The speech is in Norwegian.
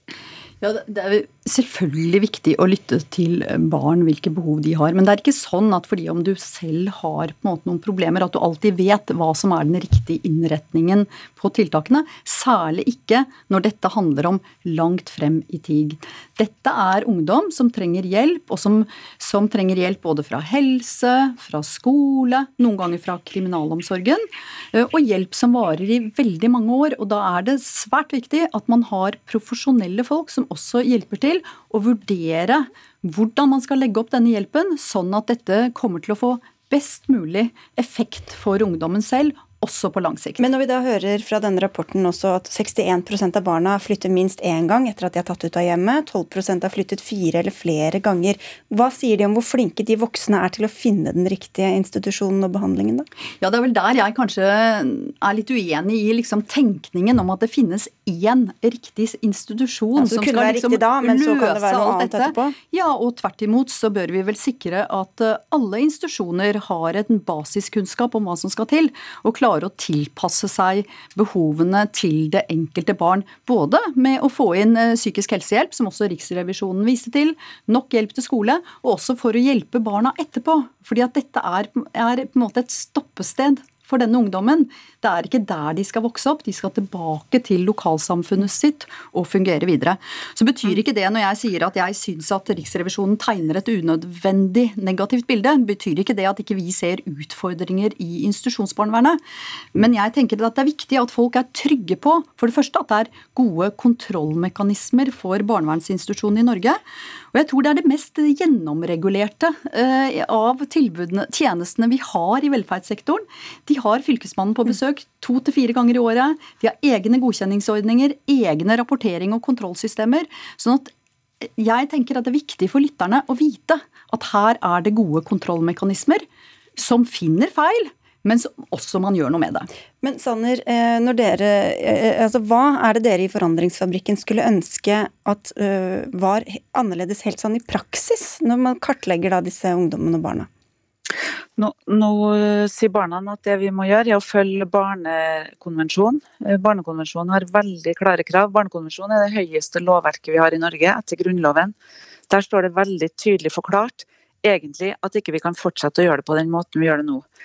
Ja, det- Det er selvfølgelig viktig å lytte til barn, hvilke behov de har. Men det er ikke sånn at fordi om du selv har måte noen problemer, at du alltid vet hva som er den riktige innretningen på tiltakene. Særlig ikke når dette handler om langt frem i tid. Dette er ungdom som trenger hjelp, og som, som trenger hjelp både fra helse, fra skole, noen ganger fra kriminalomsorgen, eh, og hjelp som varer i veldig mange år. Og da er det svært viktig at man har profesjonelle folk som også hjelper til å vurdere hvordan man skal legge opp denne hjelpen, sånn at dette kommer til å få best mulig effekt for ungdommen selv, også på lang sikt. Men når vi da hører fra denne rapporten også at 61% av barna flytter minst én gang etter at de er tatt ut av hjemmet, 12% har flyttet fire eller flere ganger, hva sier de om hvor flinke de voksne er til å finne den riktige institusjonen og behandlingen, da? Ja, det er vel der jeg kanskje er litt uenig i liksom tenkningen om at det finnes én riktig institusjon ja, som skal liksom da, løse alt dette. etterpå. Ja, og tvert imot så bør vi vel sikre at eh, alle institusjoner har en basiskunnskap om hva som skal til, og klarer å tilpasse seg behovene til det enkelte barn. Både med å få inn eh, psykisk helsehjelp, som også Riksrevisjonen viste til, nok hjelp til skole, og også for å hjelpe barna etterpå. Fordi at dette er, er på en måte et stoppested for denne ungdommen. Det er ikke der de skal vokse opp, de skal tilbake til lokalsamfunnet sitt og fungere videre. Så betyr ikke det når jeg sier at jeg syns at Riksrevisjonen tegner et unødvendig negativt bilde, betyr ikke det at ikke vi ser utfordringer i institusjonsbarnevernet. Men jeg tenker at det er viktig at folk er trygge på for det første at det er gode kontrollmekanismer for barnevernsinstitusjonene i Norge. Og jeg tror det er det mest gjennomregulerte eh, av tilbudene, tjenestene vi har i velferdssektoren. De har Fylkesmannen på besøk to til fire ganger i året. De har egne godkjenningsordninger, egne rapportering og kontrollsystemer. sånn at jeg tenker at det er viktig for lytterne å vite at her er det gode kontrollmekanismer som finner feil, men som også man gjør noe med det. Men Sanner, eh, når dere, eh, altså, hva er det dere i Forandringsfabrikken skulle ønske at uh, var annerledes helt sånn i praksis, når man kartlegger da disse ungdommene og barna? Nå, nå eh, sier barna at det vi må gjøre, er å følge barnekonvensjonen. Eh, Barnekonvensjonen har veldig klare krav. Barnekonvensjonen er det høyeste lovverket vi har i Norge etter Grunnloven. Der står det veldig tydelig forklart egentlig at ikke vi kan fortsette å gjøre det på den måten vi gjør det nå.